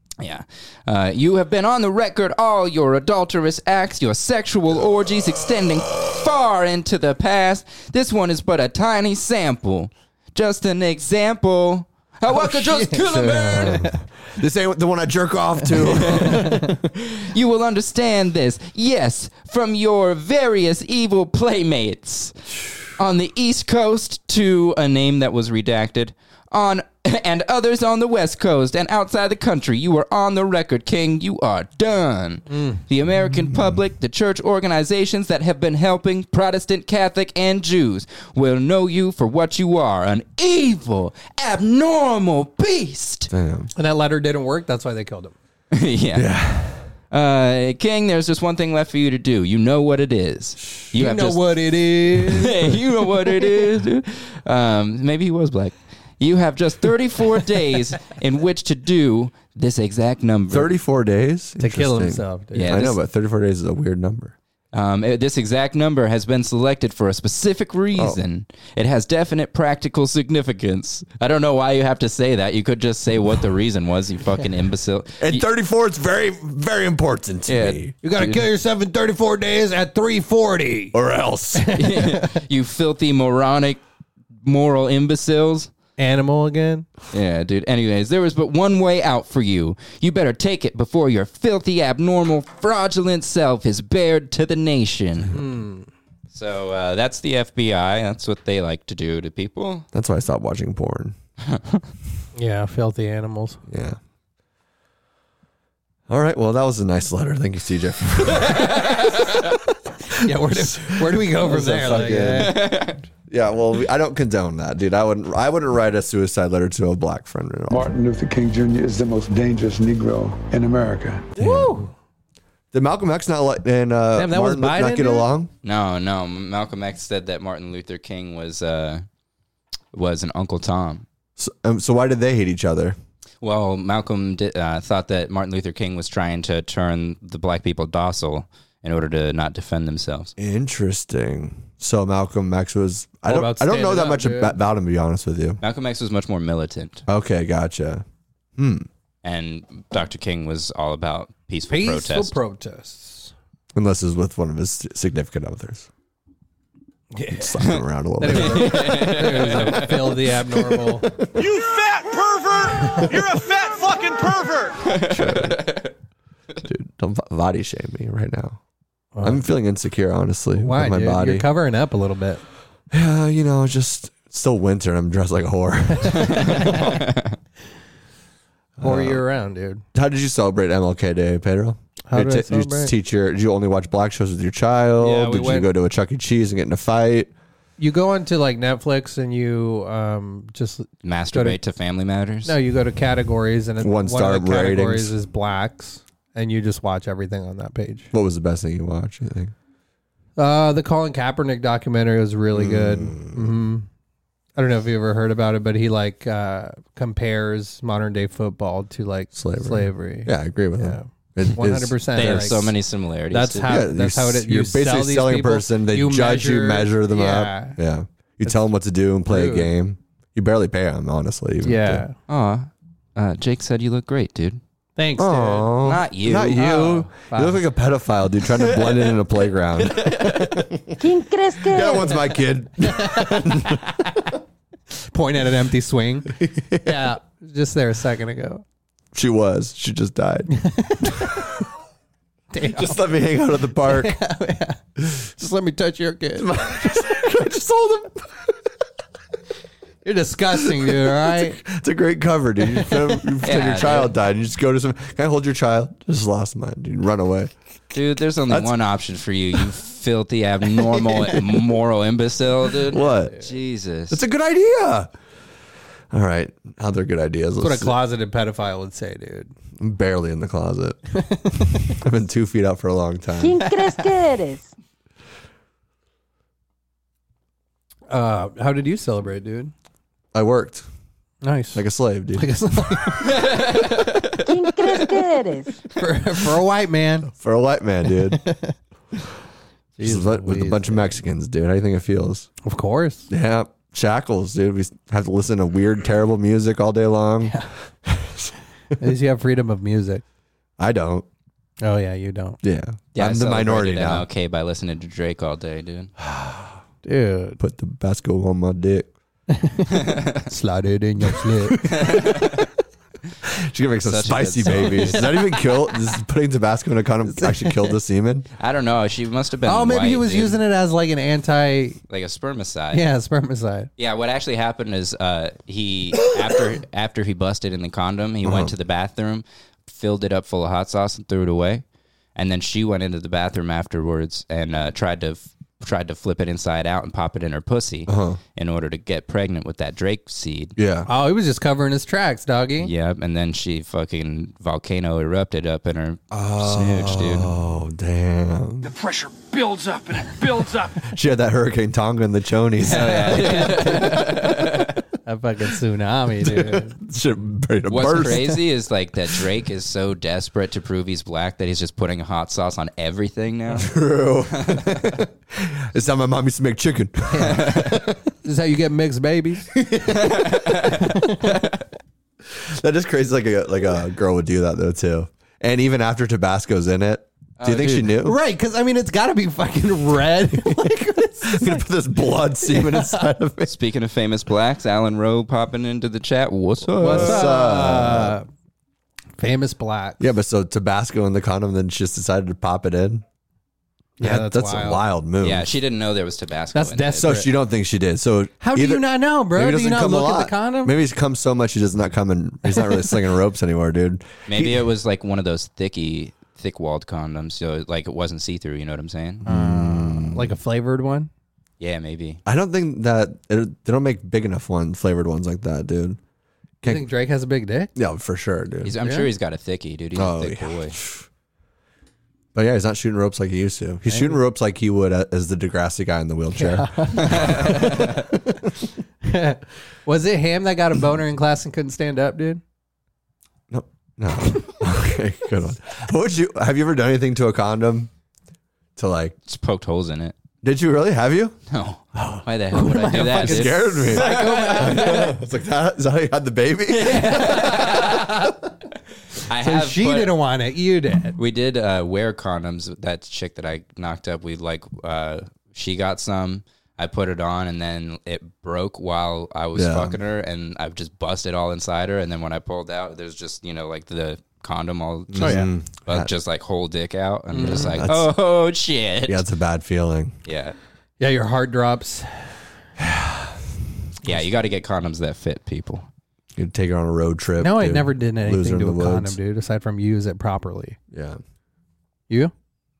yeah. Uh, you have been on the record all your adulterous acts, your sexual orgies extending far into the past. This one is but a tiny sample. Just an example. I walk a just kill a man. This ain't the one I jerk off to. You will understand this, yes, from your various evil playmates. On the East Coast to a name that was redacted, on and others on the West Coast and outside the country, you are on the record, King. You are done. The American public, the church organizations that have been helping Protestant, Catholic, and Jews will know you for what you are an evil, abnormal beast. And that letter didn't work. That's why they killed him. yeah. Uh, King, there's just one thing left for you to do. You know what it is. You, have just- what it is. Hey, you know what it is. dude. Um, maybe he was black. You have just 34 days in which to do this exact number. Thirty-four days to kill Interesting. himself. Dude. Yeah, I this- know, but thirty-four days is a weird number. Um, it- this exact number has been selected for a specific reason. It has definite practical significance. I don't know why you have to say that. You could just say what the reason was. You fucking imbecile. And thirty-four is very, very important to me, You gotta kill yourself in 34 days at 340. or else. you filthy moronic moral imbeciles. Animal again? Yeah, dude. Anyways, there is but one way out for you. You better take it before your filthy, abnormal, fraudulent self is bared to the nation. Hmm. So uh, that's the FBI. That's what they like to do to people. That's why I stopped watching porn. Yeah, filthy animals. Yeah. All right. Well, that was a nice letter. Thank you, CJ. Yeah, where do, where do we go from there? Like, uh, yeah. yeah. Well, we, I don't condone that, dude. I wouldn't. I wouldn't write a suicide letter to a black friend at all. Martin Luther King Jr. is the most dangerous Negro in America. Did Malcolm X not like and uh, Damn, that was Martin Luther Biden, not get dude? along? No, no. M- Malcolm X said that Martin Luther King was uh, was an Uncle Tom. So, um, so why did they hate each other? Well, Malcolm di uh, thought that Martin Luther King was trying to turn the black people docile in order to not defend themselves. Interesting. So Malcolm X was. I All don't. about I don't standing know that up, much dude. ab- about him to be honest with you. Malcolm X was much more militant, Okay, gotcha. and Dr. King was all about peaceful, Peaceful protest. protests. Unless it's with one of his significant others. Yeah. Slap him around a little bit. Fill the abnormal. You fat pervert! You're a fat fucking pervert! dude. Don't bo- body shame me right now. I'm feeling insecure, honestly, Why, with my dude? body. You're covering up a little bit. yeah, you know, it's just it's still winter and I'm dressed like a whore. Or Uh, year round, dude. How did you celebrate MLK Day, Pedro? How Your did I t- your celebrate? teacher? Did you only watch black shows with your child? Yeah, we did you went- go to a Chuck E. Cheese and get in a fight? You go onto like Netflix and you um just Masturbate to family matters. no, you go to categories and it- One star of the categories ratings. is blacks, and you just watch everything on that page. What was the best thing you watched? You think? Uh, the Colin Kaepernick documentary was really good. hmm I don't know if you ever heard about it, but he like uh, compares modern day football to like Slavery. slavery. Yeah, I agree with Yeah. him. It is- one hundred percent. they have so many similarities. That's dude. how. Yeah, that's you're, how it is. You're basically selling a person. They judge you, measure them yeah, up. Yeah, you tell them what to do and play rude. a game. You barely pay them, honestly. even Yeah. Aw, uh, Jake said you look great, dude. Thanks, dude. Oh, Not you. Not you. Oh, you look like a pedophile, dude, trying to blend in in a playground. ¿Quién crees que that eres? one's my kid. Point at an empty swing. yeah, just there a second ago. She was. She just died. Just let me hang out at the park. Just let me touch your kid. just hold him. You're disgusting, dude. All right. It's a great cover, dude. You pretend- you pretend your dude. child died, and you just go to some. Can I hold your child? Just lost mine, dude. Run away. Dude, there's only one option for you, you filthy, abnormal, moral imbecile, dude. What? Jesus. It's a good idea. All right, other good ideas. That's what Let's- a closeted pedophile would say, dude. I'm barely in the closet. I've been two feet out for a long time. ¿Quién crees que eres? Uh, how did you celebrate, dude? I worked Nice. like a slave, dude. ¿Quién crees que eres? for, for a white man. for a white man, dude. Just Jeez with- with a Louise. bunch of Mexicans, dude. How do you think it feels? Of course. Yeah, shackles, dude. We have to listen to weird, terrible music all day long. At least you have freedom of music. I don't. Oh yeah, you don't, Yeah, Yeah, I I'm the minority now. celebrated MLK by listening to Drake all day, dude. dude. Put the basketball on my dick. Slide it in your slip. She's gonna make some Such a good spicy song. babies. Does that even kill? Does putting Tabasco in a condom actually kill the semen? I don't know. She must have been. oh, maybe he white, was dude. using it as like an anti, like a spermicide. yeah, spermicide. Yeah, what actually happened is uh, he after after he busted in the condom, he Uh-huh. went to the bathroom, filled it up full of hot sauce, and threw it away. And then she went into the bathroom afterwards and uh, tried to f- tried to flip it inside out and pop it in her pussy in order to get pregnant with that Drake seed. Uh-huh. Yeah. Oh, he was just covering his tracks, doggy. Yep, and then she fucking volcano erupted up in her snooch, dude. Oh damn! The pressure builds up and it builds up. She had that Hurricane Tonga and the chonies. That fucking tsunami, dude. Shit, ready to What's burst. crazy is like that Drake is so desperate to prove he's black that he's just putting hot sauce on everything now. True. it's how my mom used to make chicken. this is how you get mixed babies. That is crazy. Like a like a girl would do that though too. And even after Tabasco's in it, do you think she knew? Oh, right, because I mean, it's got to be fucking red. like, it's- I'm gonna put this blood semen inside of me. Speaking of famous blacks, Alan Rowe popping into the chat. What's up? what's What's up? Famous black. uh, Yeah, but so Tabasco in the condom, then she just decided to pop it in. Yeah, That- that's a wild. wild move. Yeah, she didn't know there was Tabasco. That's in death- it. so she don't think she did. So How do either- you not know, bro? maybe Do doesn't you not come a look at lot. the condom? Maybe he's come so much he does not come and he's not really slinging ropes anymore, dude. Maybe it was like one of those thicky, thick-walled condoms. So like it wasn't see-through. You know what I'm saying? Mm. like a flavored one. yeah, maybe. I don't think that it, they don't make big enough one flavored ones like that, dude. You think Drake has a big dick? Yeah, for sure, dude. Oh, He's, I'm sure he's got a thicky, dude. He's Oh, a thick yeah. boy. But yeah, he's not shooting ropes like he used to. He's shooting ropes like he would uh, as the Degrassi guy in the wheelchair. Was it him that got a boner in class and couldn't stand up, dude? No, no. okay, good one. What would you have you ever done anything to a condom? To like, Just poked holes in it. did you really? Have you? No. Why the hell would I do that? Fucking dude? scared me. it's like that. Is that how you had the baby? I So have, she but- didn't want it. You did. We did uh, wear condoms. with That chick that I knocked up, we like uh, she got some. I put it on, and then it broke while I was Yeah. fucking her, and I've just busted all inside her. And then when I pulled out, there's just you know like the condom all just, yeah. but just like whole dick out, and I'm just like oh shit, yeah, yeah, it's a bad feeling. yeah. Yeah, your heart drops. you got to get condoms that fit people. You'd take her on a road trip. No, I dude. never did Lose anything her in to a the woods. condom, dude, aside from use it properly. Yeah. You?